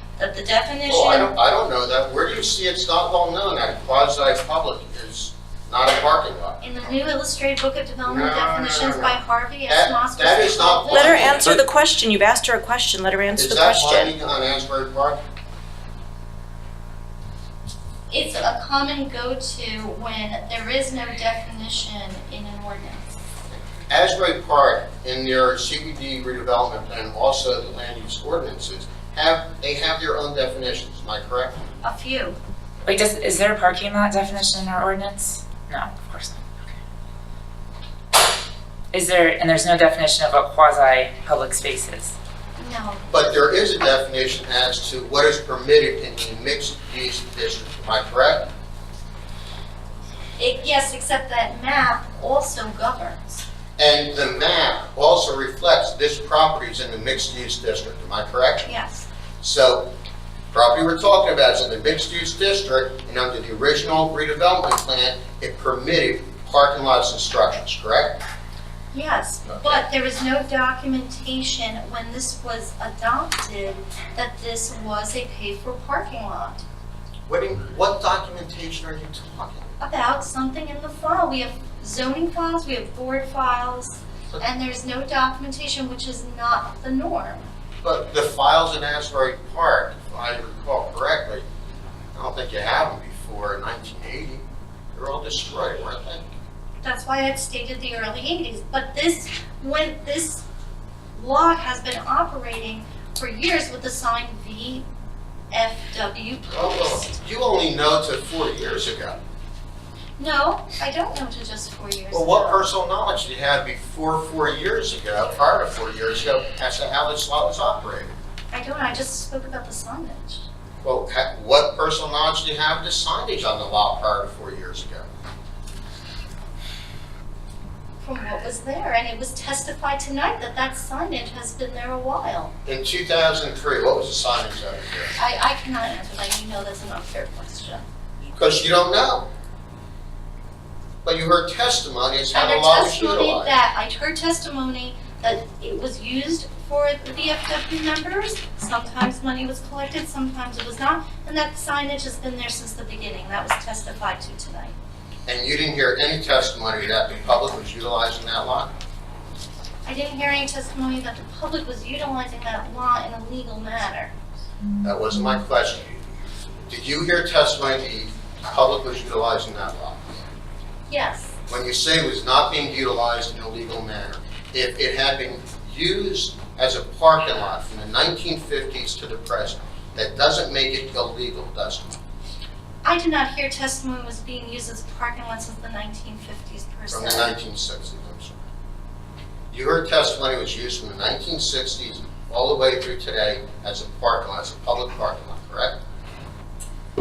That the definition. Oh, I don't, I don't know that. Where do you see it's not well known that quasi-public is not a parking lot? In the new illustrated book of development No, no, no, definitions no. by Harvey S. That- Moss. that is not Let her answer the question. You've asked her a question. Let her answer Is the that question. parking on Asbury Park? It's a common go-to when there is no definition in an ordinance. Asbury Park in their CBD redevelopment and also the land use ordinances have, they have their own definitions, am I correct? A few. Wait, does, is there a parking lot definition in our ordinance? No, of course not. Okay. Is there, and there's no definition of what quasi-public space is? No, But there is a definition as to what is permitted in a mixed-use district, am I correct? It- yes, except that map also governs. And the map also reflects this property's in the mixed-use district, am I correct? Yes, So, property we're talking about is in the mixed-use district, and under the original redevelopment plan, it permitted parking lots and structures, correct? yes, but there is no documentation when this was adopted that this was a paid-for parking lot. What, do you- what documentation are you talking? About something in the file, we have zoning files, we have board files, and there's no documentation, which is not the norm. But the files in Asbury Park, if I recall correctly, I don't think you had them before nineteen eighty. They were all destroyed, weren't they? That's why I would stated the early eighties, but this, when, this lot has been operating for years with the sign VFW Oh, well, post. you only know to four years ago. No, I don't know to just four years. Well, what ago. personal knowledge do you have before four years ago, prior to four years ago, as to how this lot was operated? I don't, I just spoke about the signage. Well, ha- what personal knowledge do you have to signage on the lot prior to four years ago? from what was there, and it was testified tonight that that signage has been there a while. In 2003, what was the signage over there? I, I cannot answer that, you know that's an unfair question. Because you don't know. But you heard testimony as how the Under lot was testimony utilized. that, I heard testimony that it was used for the VFW members, sometimes money was collected, sometimes it was not, and that signage has been there since the beginning, that was testified to tonight. And you didn't hear any testimony that the public was utilizing that lot? I didn't hear any testimony that the public was utilizing that law in a legal manner. That wasn't my question. Did you hear testimony the public was utilizing that lot? Yes, When you say it was not being utilized in a legal manner, if it had been used as a parking lot from the 1950s to the present, that doesn't make it illegal, does it? I did not hear testimony was being used as a parking lot since the nineteen fifties per se. From the 1960s, I'm sorry. You heard testimony was used from the 1960s all the way through today as a parking lot, as a public parking lot, correct?